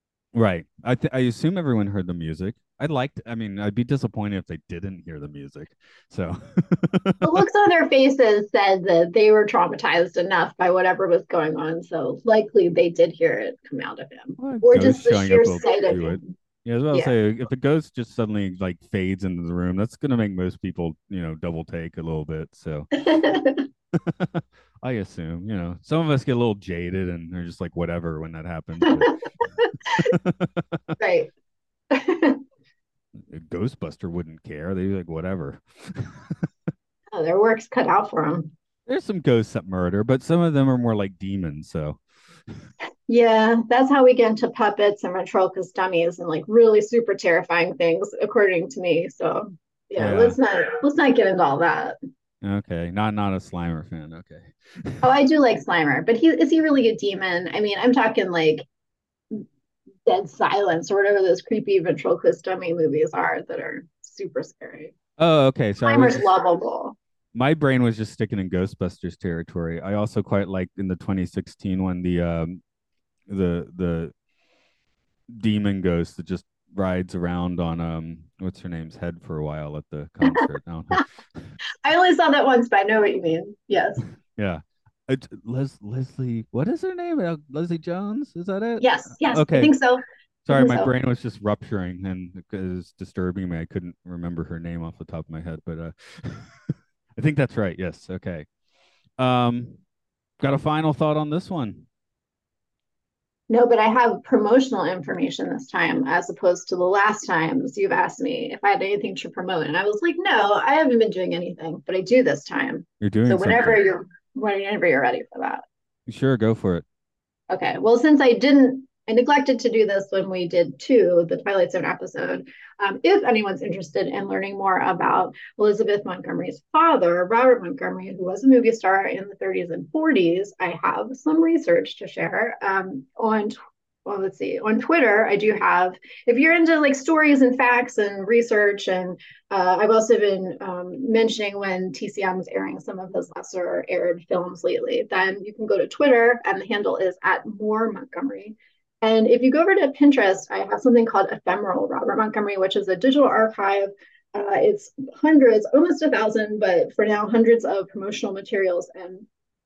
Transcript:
Right. I th- I assume everyone heard the music. I'd like to, I mean, I'd be disappointed if they didn't hear the music. So the looks on their faces said that they were traumatized enough by whatever was going on. So likely they did hear it come out of him. Well, or just the sheer sight of him. It. Yeah, as well yeah. say if a ghost just suddenly like fades into the room, that's gonna make most people, you know, double take a little bit. So I assume, you know, some of us get a little jaded and they're just like whatever when that happens. right. Ghostbuster wouldn't care. They'd be like, whatever. oh, their work's cut out for them. There's some ghosts that murder, but some of them are more like demons. So, yeah, that's how we get into puppets and ventriloquist dummies and like really super terrifying things, according to me. So, yeah, yeah. let's not let's not get into all that. Okay, not not a Slimer fan. Okay. oh, I do like Slimer, but he is he really a demon? I mean, I'm talking like dead silence or whatever those creepy ventriloquist dummy movies are that are super scary. Oh, okay. So Slimer's was, lovable. My brain was just sticking in Ghostbusters territory. I also quite liked in the 2016 one the um the the demon ghost that just rides around on um what's her name's head for a while at the concert. I only saw that once, but I know what you mean. Yes. Yeah. It's Les Leslie. What is her name? Uh, Leslie Jones. Is that it? Yes. Yes. Okay. I think so. Sorry, think my so. brain was just rupturing and it was disturbing me. I couldn't remember her name off the top of my head, but uh, I think that's right. Yes. Okay. Um, got a final thought on this one? No, but I have promotional information this time as opposed to the last times you've asked me if I had anything to promote. And I was like, no, I haven't been doing anything, but I do this time. You're doing so whenever something. you're whenever you're ready for that. Sure, go for it. Okay. Well, since I didn't, I neglected to do this when we did two, the Twilight Zone episode. Um, if anyone's interested in learning more about Elizabeth Montgomery's father, Robert Montgomery, who was a movie star in the 30s and 40s, I have some research to share um, on well, let's see. On Twitter, I do have, if you're into like stories and facts and research, and uh, I've also been um, mentioning when TCM is airing some of his lesser aired films lately, then you can go to Twitter and the handle is at More Montgomery. And if you go over to Pinterest, I have something called Ephemeral Robert Montgomery, which is a digital archive. Uh, it's hundreds, almost a thousand, but for now, hundreds of promotional materials and